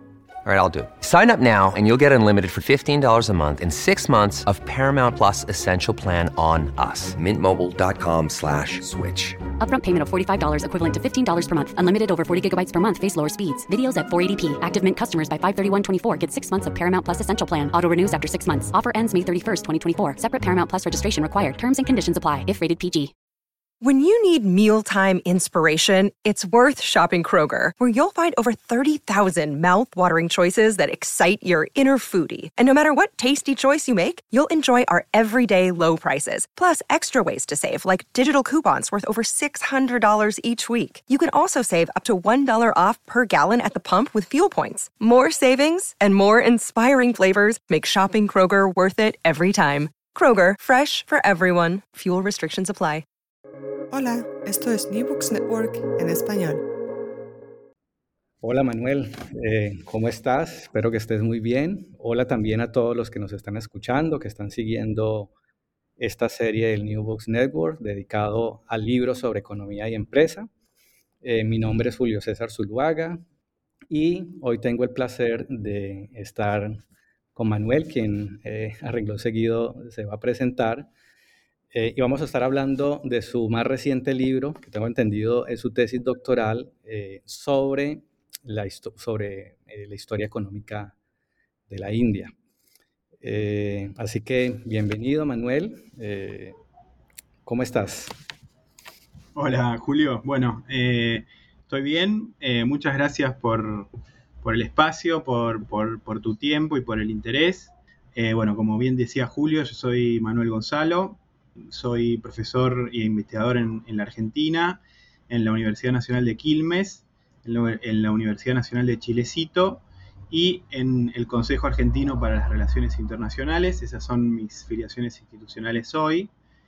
All right, I'll do it. Sign up now and you'll get unlimited for $15 a month and six months of Paramount Plus Essential Plan on us. Mintmobile.com slash switch. Upfront payment of $45 equivalent to $15 per month. Unlimited over 40 gigabytes per month. Face lower speeds. Videos at 480p. Active Mint customers by 531.24 get six months of Paramount Plus Essential Plan. Auto renews after six months. Offer ends May 31st, 2024. Separate Paramount Plus registration required. Terms and conditions apply if rated PG. When you need mealtime inspiration, it's worth shopping Kroger, where you'll find over 30,000 mouthwatering choices that excite your inner foodie. And no matter what tasty choice you make, you'll enjoy our everyday low prices, plus extra ways to save, like digital coupons worth over $600 each week. You can also save up to $1 off per gallon at the pump with fuel points. More savings and more inspiring flavors make shopping Kroger worth it every time. Kroger, fresh for everyone. Fuel restrictions apply. Hola, esto es New Books Network en español. Hola Manuel, eh, ¿cómo estás? Espero que estés muy bien. Hola también a todos los que nos están escuchando, que están siguiendo esta serie del New Books Network dedicado al libro sobre economía y empresa. Eh, mi nombre es Julio César Zuluaga y hoy tengo el placer de estar con Manuel, quien eh, arregló seguido se va a presentar. Eh, y vamos a estar hablando de su más reciente libro, que tengo entendido es su tesis doctoral, eh, sobre, eh, la historia económica de la India. así que bienvenido, Manuel. ¿Cómo estás? Hola, Julio. Bueno, estoy bien. muchas gracias por, el espacio, por, tu tiempo y por el interés. bueno, como bien decía Julio, yo soy Manuel Gonzalo, soy profesor e investigador en, la Argentina, en la Universidad Nacional de Quilmes, en la, Universidad Nacional de Chilecito y en el Consejo Argentino para las Relaciones Internacionales. Esas son mis filiaciones institucionales hoy.